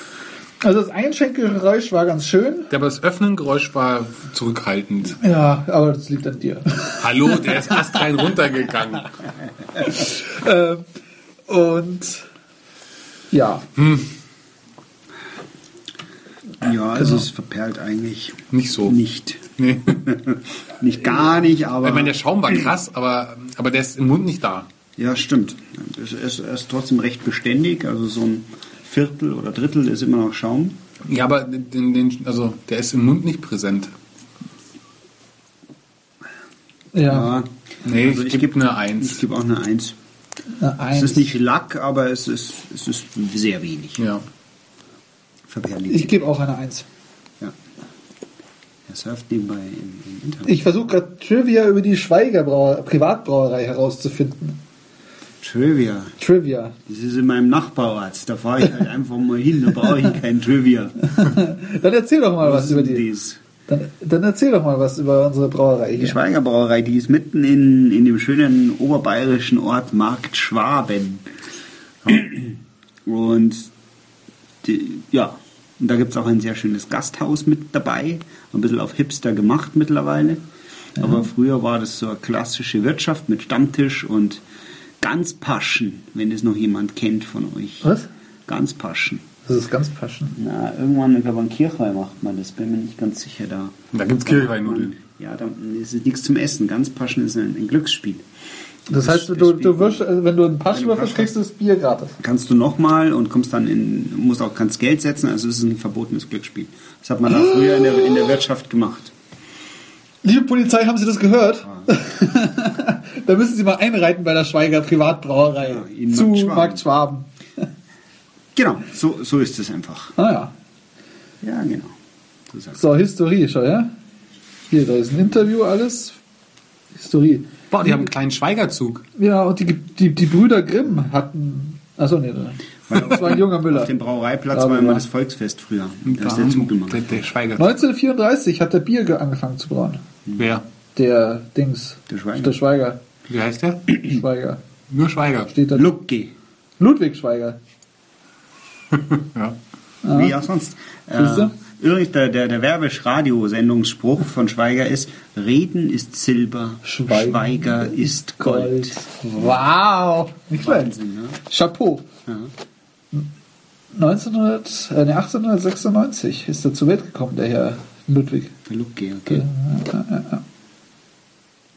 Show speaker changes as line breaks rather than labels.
also das Einschenkgeräusch war ganz schön.
Ja, aber das Öffnen-Geräusch war zurückhaltend.
Ja, aber das liegt an dir.
Hallo, der ist fast rein runtergegangen.
ähm, und ja,
Ja, also es verperlt eigentlich
Nicht so.
nicht.
Nee.
Nicht gar nicht, aber.
Ich meine, der Schaum war krass, aber, aber der ist im Mund nicht da.
ja, stimmt. Es ist, er ist trotzdem recht beständig. Also so ein Viertel oder Drittel ist immer noch Schaum.
Ja, aber den, den, also der ist im Mund nicht präsent.
ja,
Ja.
Nee,
Also
ich,
ich
gebe eine
Ich
Eins.
gebe auch eine Eins.
eine
Es
Eins.
ist nicht Lack, aber es ist, es ist sehr wenig.
Ja.
Verperlt.
Ich gebe auch eine Eins.
Ja. Er surft nebenbei im, im Internet.
Ich versuche gerade Trivia über die Schweiger Brau- Privatbrauerei herauszufinden.
Trivia.
Trivia.
Das ist in meinem Nachbarort. Da fahre ich halt einfach mal hin, da brauche ich kein Trivia.
Dann erzähl doch mal was über die.
Dies.
Dann, dann erzähl doch mal was über unsere Brauerei
Die
hier.
Schweiger Brauerei, die ist mitten in, in dem schönen oberbayerischen Ort Markt Schwaben. Und die, ja, und da gibt es auch ein sehr schönes Gasthaus mit dabei. Ein bisschen auf Hipster gemacht mittlerweile. Aber früher war das so eine klassische Wirtschaft mit Stammtisch und Ganzpaschen, wenn das noch jemand kennt von euch.
Was?
Ganzpaschen.
Das ist ganz paschend.
Na, irgendwann, ich glaube, an Kirchweih macht man das, bin mir nicht ganz sicher da.
Da gibt's Kirchweihnudeln.
Ja, da ist es nichts zum Essen. Ganz paschen ist ein, ein Glücksspiel.
Das heißt, du, du wirst, also wenn du einen Paschenwürfel
Pasch-
kriegst, du das Bier gratis.
Kannst du nochmal und kommst dann in, musst auch ganz Geld setzen, also es ist ein verbotenes Glücksspiel. Das hat man da früher in der, in der Wirtschaft gemacht.
Liebe Polizei, haben Sie das gehört? da müssen Sie mal einreiten bei der Schweiger Privatbrauerei
Ja, in
zu
Markt Schwaben.
Markt Schwaben.
Genau, so, so ist es einfach.
Ah ja.
Ja, genau. Du sagst.
So, Historie, schau her. Hier, da ist ein Interview, alles. Historie.
Boah, die haben einen kleinen Schweigerzug.
Ja, und die, die, die Brüder Grimm hatten. Achso, nee, nee.
Weil auf
das war ein
dem-
junger Müller.
Auf dem Brauereiplatz
Ja, genau.
war immer
ja.
das Volksfest früher. Da ist der
Der,
Zug gemacht.
der, der Schweigerzug.
1934 hat der Bier ge- angefangen zu brauen.
Wer?
Der Dings.
Der Schweiger.
Der Schweiger.
Wie heißt der?
Schweiger.
Nur Schweiger.
Steht da.
Lucki.
Ludwig Schweiger.
Ja.
Wie auch sonst. Äh,
Ah. Siehst du?
übrigens, der, der, der Werbisch-Radio-Sendungsspruch von Schweiger ist: Reden ist Silber,
Schweigen
Schweiger, ist Gold.
Wow. Nicht schlecht.
Wahnsinn, ne?
Chapeau.
Ja.
1900, äh, nee, 1896 ist er zur Welt gekommen, der Herr Ludwig.
Der Lucke, okay.